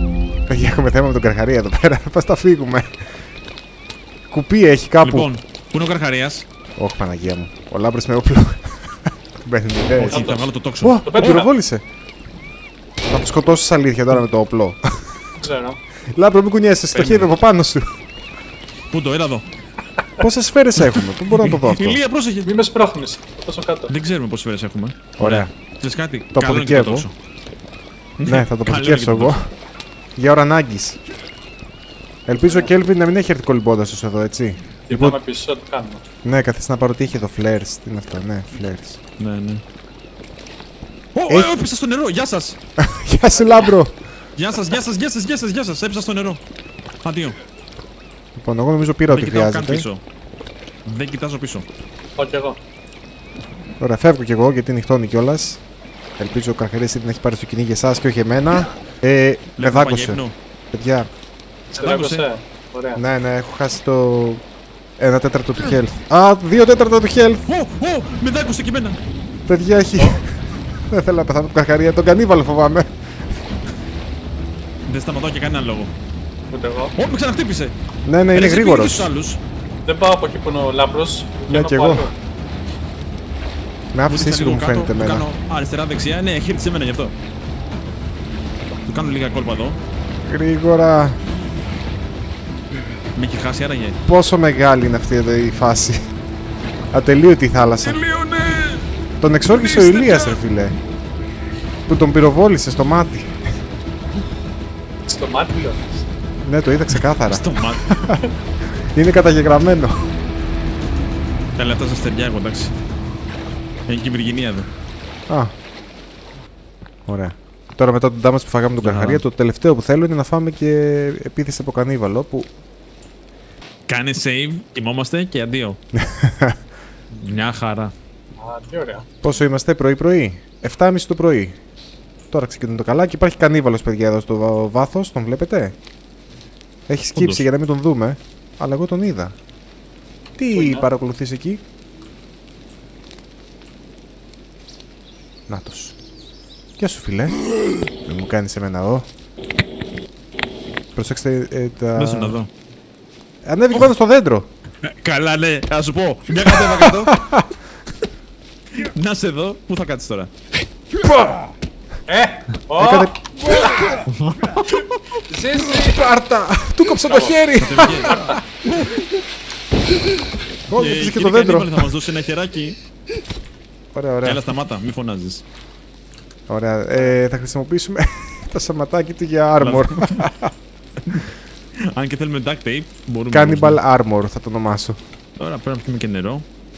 Παιδιά, έχουμε θέμα με τον καρχαρία εδώ πέρα. Πας τα φύγουμε. Κουπί έχει κάπου. Λοιπόν, πού είναι ο Καρχαρίας; Όχι, Παναγία μου. Ο Λάμπρος με όπλο. Μπαίνει ιδέες. Όχι, θα βγάλω το τόξο. Ω, πέτυχα. πυροβόλησε. Θα το σκοτώσεις αλήθεια τώρα με το όπλο. Δεν ξέρω. Λάμπρο, μην κουνιέσαι. Στο χέρι από πάνω σου. Πού το, έλα εδώ. Πόσες σφαίρες έχουμε, πού μπορώ να το δω αυτό; Ηλία, πρόσεχε. Μη με σπρώχνεις. Τόσο κάτω. Δεν ξέρουμε πόσες φορέ έχουμε. Ωραία. Θες κάτι; Το Καλό είναι και αποθηκεύω. τόξο. Ναι, θα το Καλό είναι αποθηκεύσω και το εγώ. τόξο. Για ώρα ανάγκης. Ελπίζω ο Κέλβιν να μην έχει έρθει κολυμπώντα σου εδώ, έτσι. Τι πάμε πίσω, τι κάνουμε. Ναι, καθίστε να πάρω τι έχει εδώ. Flares. Τι είναι αυτό, ναι, flares. Ναι, ναι. Ω, Έχει- ε, έπεσα στο νερό, γεια σας! Γεια σου, Λάμπρο. Γεια σας, γεια σας, γεια σας, γεια σας, γεια σας. Έπεσα στο νερό. Αντίο. Λοιπόν, εγώ νομίζω πήρα Δεν ό,τι κοιτάω καν χρειάζεται. πίσω. Δεν κοιτάζω πίσω. Πάω κι εγώ. Ωραία, φεύγω κι εγώ γιατί νυχτώνει κιόλας. Ελπίζω ο Καρχαρία να έχει πάρει στο κυνήγι εσάς και όχι εμένα. Ε, με Βλέπω δάγκωσε. παγερνό. Παιδιά, Σε Δάγκωσε. δάγκωσε. Ωραία. ναι, ναι, έχω χάσει το. Ένα τέταρτο του health. Α, δύο τέταρτα του health. Ω, ω, με δάκουσε και εμένα. Παιδιά, έχει. Δεν θέλω να πεθάνω από Καρχαρία. Τον κανίβαλο φοβάμαι. Δεν σταματάω για κανένα λόγο. Ούτε εγώ. Ω, με ξαναχτύπησε. Ναι, ναι, είναι Ρε, εσύ γρήγορος. πήγες στους άλλους. Δεν πάω από εκεί που είναι ο Λάμπρος. Ναι, βγαίνω κι από εγώ. αλλού. Με άφησε Βούτυξα ήσυχο λίγο μου κάτω, φαίνεται του εμένα. κάνω αριστερά-δεξιά. Ναι, έχει έρθει σε μένα γι' αυτό. Του κάνω λίγα κόλπα εδώ. Γρήγορα. Με έχει χάσει άραγε. Πόσο μεγάλη είναι αυτή εδώ η φάση. Ατελείωτη η θάλασσα. Τελείωνε! Τον εξόργησε ο Κλείστε Ηλίας, τα. ρε φίλε. Που τον πυροβόλησε στο μάτι. Στο μάτι λέω. Ναι, το είδα ξεκάθαρα. Στο μάτι. Είναι καταγεγραμμένο. Καλά, αυτά στα στεριά εγώ, εντάξει. Έχει και η Βυργινία εδώ. Α. Ωραία. Τώρα μετά τον damage που φάγαμε τον Α. Καρχαρία, το τελευταίο που θέλω είναι να φάμε και επίθεση από κανίβαλο που Κάνε save, κοιμόμαστε και αντίο. Μια χαρά. Α, τι ωραία. πόσο είμαστε πρωί-πρωί; 7.30 το πρωί. Τώρα ξεκινούν το καλά και υπάρχει κανίβαλος παιδιά εδώ στο βα- βάθος, τον βλέπετε; Έχει σκύψει Όντως. για να μην τον δούμε, αλλά εγώ τον είδα. Πού Τι είναι; παρακολουθείς εκεί; Νάτος. Γεια σου φίλε. Μην μου κάνεις εμένα ο. Προσέξτε ε, τα... Δώσε να δω. Ανέβηκε πάνω στο δέντρο. Ε, Καλά, ναι, α σου πω. Μια κατέβα κάτω. Να σε δω, πού θα κάτσεις τώρα; Ε! Ω! Έκανε Ζήσει! πάρτα. Του κόψα το χέρι. Όχι, Ε, έπαιζε και κύριε το δέντρο. Κανίβαλε, Θα μας δώσει ένα χεράκι. Ωραία, Έλα, ωραία. σταμάτα, μη φωνάζεις. Ωραία. Ε, θα χρησιμοποιήσουμε το σαματάκι του για armor. Αν και θέλουμε duct tape, μπορούμε. Cannibal armor θα το ονομάσω. Τώρα πρέπει να πιούμε και νερό.